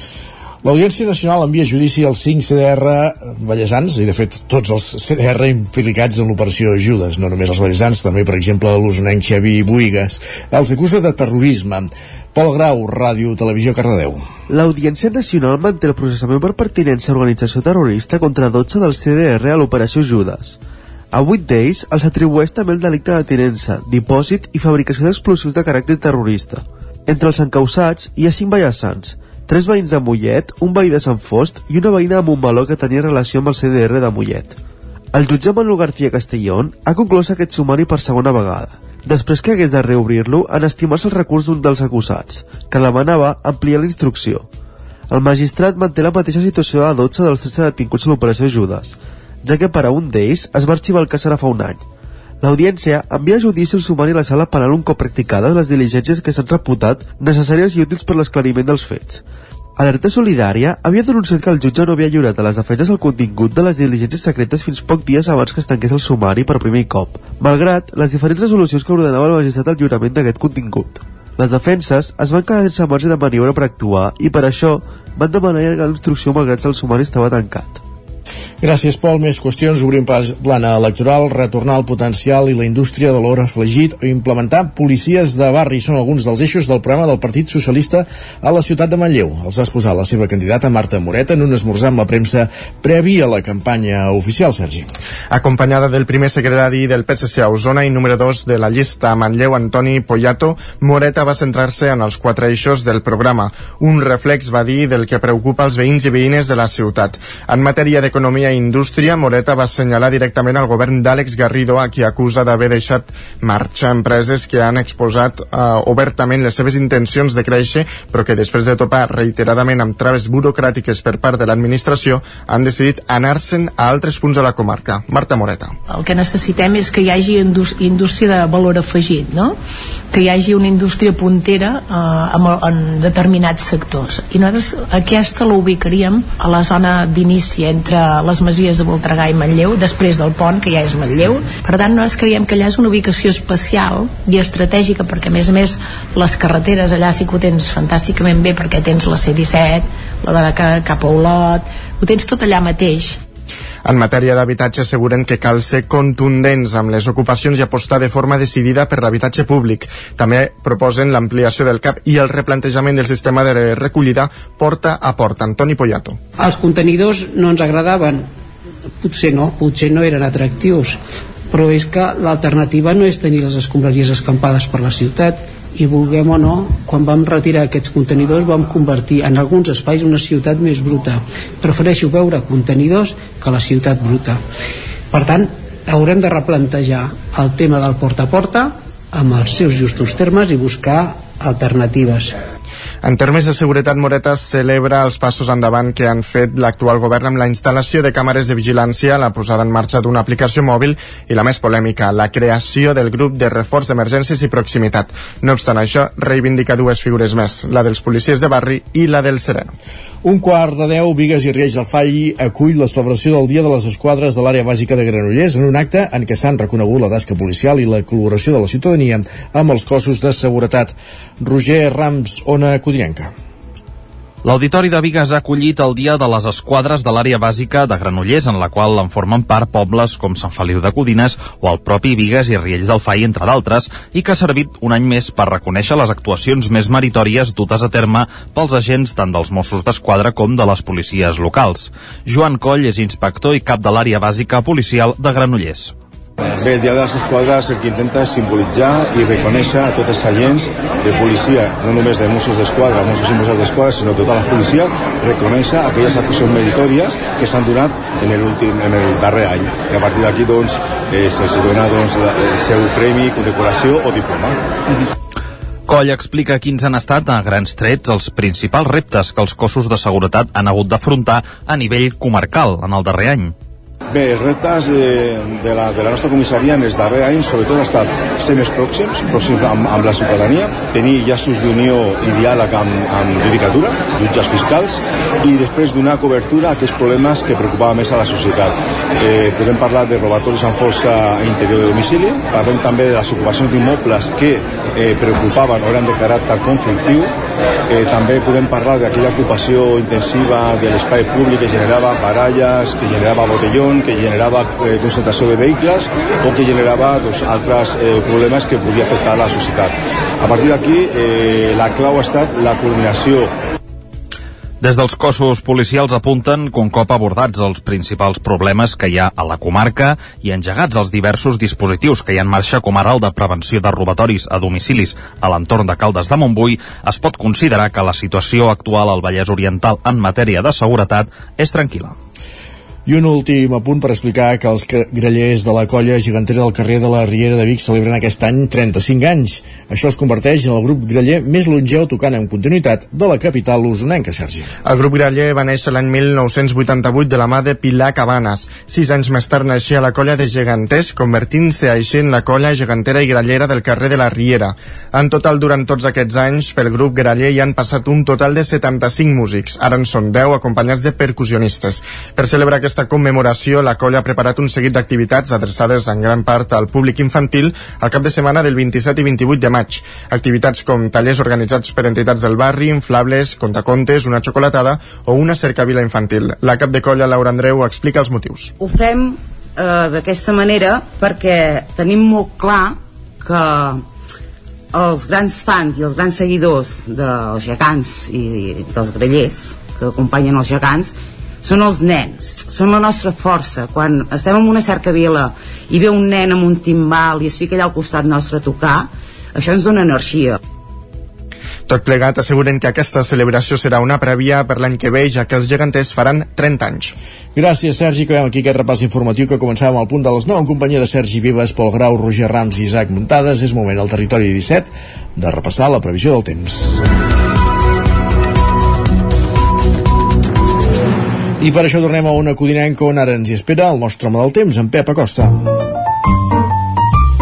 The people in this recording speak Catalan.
L'Audiència Nacional envia judici als 5 CDR vallesans, i de fet tots els CDR implicats en l'operació Judes, no només els vallesans, també per exemple l'usonenc Xavi Buigas. Els acusa de terrorisme. Pol Grau, Ràdio Televisió Cardedeu. L'Audiència Nacional manté el processament per pertinença a organització terrorista contra 12 del CDR a l'operació Judes. A 8 d'ells els atribueix també el delicte de tinença, dipòsit i fabricació d'explosius de caràcter terrorista. Entre els encausats hi ha 5 vallesans, tres veïns de Mollet, un veí de Sant Fost i una veïna de Montmeló que tenia relació amb el CDR de Mollet. El jutge Manuel García Castellón ha conclòs aquest sumari per segona vegada, després que hagués de reobrir-lo en estimar-se el recurs d'un dels acusats, que demanava ampliar la instrucció. El magistrat manté la mateixa situació de 12 dels 13 detinguts a l'operació Judes, ja que per a un d'ells es va arxivar el cas ara fa un any. L'Audiència envia a judici el sumari a la sala penal un cop practicades les diligències que s'han reputat necessàries i útils per l'esclariment dels fets. Alerta Solidària havia denunciat que el jutge no havia lliurat a les defenses el contingut de les diligències secretes fins poc dies abans que es tanqués el sumari per primer cop, malgrat les diferents resolucions que ordenava el magistrat el lliurament d'aquest contingut. Les defenses es van quedar sense marge de maniobra per actuar i per això van demanar allargar l'instrucció malgrat que el sumari estava tancat. Gràcies, Pol. Més qüestions. Obrim pas plana electoral, retornar al potencial i la indústria de l'hora afegit o implementar policies de barri són alguns dels eixos del programa del Partit Socialista a la ciutat de Manlleu. Els va exposar la seva candidata Marta Moreta en un esmorzar amb la premsa previ a la campanya oficial, Sergi. Acompanyada del primer secretari del PSC a Osona i número 2 de la llista a Manlleu, Antoni Poyato, Moreta va centrar-se en els quatre eixos del programa. Un reflex, va dir, del que preocupa els veïns i veïnes de la ciutat. En matèria d'economia i Indústria, Moreta va assenyalar directament al govern d'Àlex Garrido, a qui acusa d'haver deixat marxar empreses que han exposat eh, obertament les seves intencions de créixer, però que després de topar reiteradament amb traves burocràtiques per part de l'administració, han decidit anar-se'n a altres punts de la comarca. Marta Moreta. El que necessitem és que hi hagi indústria de valor afegit, no? que hi hagi una indústria puntera eh, en, en determinats sectors. I nosaltres aquesta la ubicaríem a la zona d'inici entre les masies de Voltregà i Manlleu, després del pont, que ja és Manlleu. Per tant, nosaltres creiem que allà és una ubicació especial i estratègica, perquè a més a més les carreteres allà sí que ho tens fantàsticament bé, perquè tens la C-17, la de cap a Olot, ho tens tot allà mateix en matèria d'habitatge asseguren que cal ser contundents amb les ocupacions i apostar de forma decidida per l'habitatge públic. També proposen l'ampliació del CAP i el replantejament del sistema de recollida porta a porta. Antoni Poyato. Els contenidors no ens agradaven, potser no, potser no eren atractius, però és que l'alternativa no és tenir les escombraries escampades per la ciutat i vulguem o no, quan vam retirar aquests contenidors vam convertir en alguns espais una ciutat més bruta. Prefereixo veure contenidors que la ciutat bruta. Per tant, haurem de replantejar el tema del porta a porta amb els seus justos termes i buscar alternatives. En termes de seguretat, Moretas celebra els passos endavant que han fet l'actual govern amb la instal·lació de càmeres de vigilància, la posada en marxa d'una aplicació mòbil i la més polèmica, la creació del grup de reforç d'emergències i proximitat. No obstant això, reivindica dues figures més, la dels policies de barri i la del Sereno. Un quart de deu, Vigues i Riells del Fai acull la celebració del Dia de les Esquadres de l'àrea bàsica de Granollers en un acte en què s'han reconegut la tasca policial i la col·laboració de la ciutadania amb els cossos de seguretat. Roger Rams, Ona Codinenca. L'Auditori de Vigues ha acollit el Dia de les Esquadres de l'àrea bàsica de Granollers, en la qual en formen part pobles com Sant Feliu de Codines o el propi Vigues i Riells del Fai, entre d'altres, i que ha servit un any més per reconèixer les actuacions més meritòries dutes a terme pels agents tant dels Mossos d'Esquadra com de les policies locals. Joan Coll és inspector i cap de l'àrea bàsica policial de Granollers. Bé, el Dia de les Esquadres el que intenta és simbolitzar i reconèixer a tots els agents de policia, no només de Mossos d'Esquadra, Mossos i Mossos d'Esquadra, sinó tota la policia, reconèixer aquelles actuacions meritòries que s'han donat en el, últim, en el darrer any. I a partir d'aquí, doncs, eh, se'ls dona doncs, el seu premi, condecoració o diploma. Coll explica quins han estat, a grans trets, els principals reptes que els cossos de seguretat han hagut d'afrontar a nivell comarcal en el darrer any. Bé, els reptes de, de, la, de la nostra comissaria en els darrers anys sobretot ha estat ser més pròxims, pròxims amb, amb la ciutadania, tenir llaços d'unió i diàleg amb, amb judicatura, jutges fiscals, i després donar cobertura a aquests problemes que preocupaven més a la societat. Eh, podem parlar de robatoris amb força a interior de domicili, parlem també de les ocupacions d'immobles que eh, preocupaven o eren de caràcter conflictiu, eh, també podem parlar d'aquella ocupació intensiva de l'espai públic que generava baralles, que generava botellons, que generava eh, concentració de vehicles o que generava doncs, altres eh, problemes que podia afectar la societat. A partir d'aquí, eh, la clau ha estat la coordinació des dels cossos policials apunten que un cop abordats els principals problemes que hi ha a la comarca i engegats els diversos dispositius que hi ha en marxa com ara el de prevenció de robatoris a domicilis a l'entorn de Caldes de Montbui, es pot considerar que la situació actual al Vallès Oriental en matèria de seguretat és tranquil·la. I un últim apunt per explicar que els grellers de la colla gegantera del carrer de la Riera de Vic celebren aquest any 35 anys. Això els converteix en el grup greller més longeu tocant en continuïtat de la capital usonenca, Sergi. El grup greller va néixer l'any 1988 de la mà de Pilar Cabanes. Sis anys més tard naixia la colla de geganters, convertint-se així en la colla gegantera i grellera del carrer de la Riera. En total, durant tots aquests anys, pel grup greller hi han passat un total de 75 músics. Ara en són 10 acompanyats de percussionistes. Per celebrar aquesta aquesta commemoració, la colla ha preparat un seguit d'activitats adreçades en gran part al públic infantil al cap de setmana del 27 i 28 de maig. Activitats com tallers organitzats per entitats del barri, inflables, contacontes, una xocolatada o una cercavila infantil. La cap de colla, Laura Andreu, explica els motius. Ho fem eh, d'aquesta manera perquè tenim molt clar que els grans fans i els grans seguidors dels gegants i dels grellers que acompanyen els gegants són els nens, són la nostra força quan estem en una cercavila i ve un nen amb un timbal i es fica allà al costat nostre a tocar això ens dona energia tot plegat asseguren que aquesta celebració serà una prèvia per l'any que ve, ja que els geganters faran 30 anys. Gràcies, Sergi. Acabem aquí aquest repàs informatiu que començàvem al punt de les 9 en companyia de Sergi Vives, Pol Grau, Roger Rams i Isaac Muntades. És moment al territori 17 de repassar la previsió del temps. I per això tornem a una codinenca on ara ens hi espera el nostre home del temps, en Pep Acosta.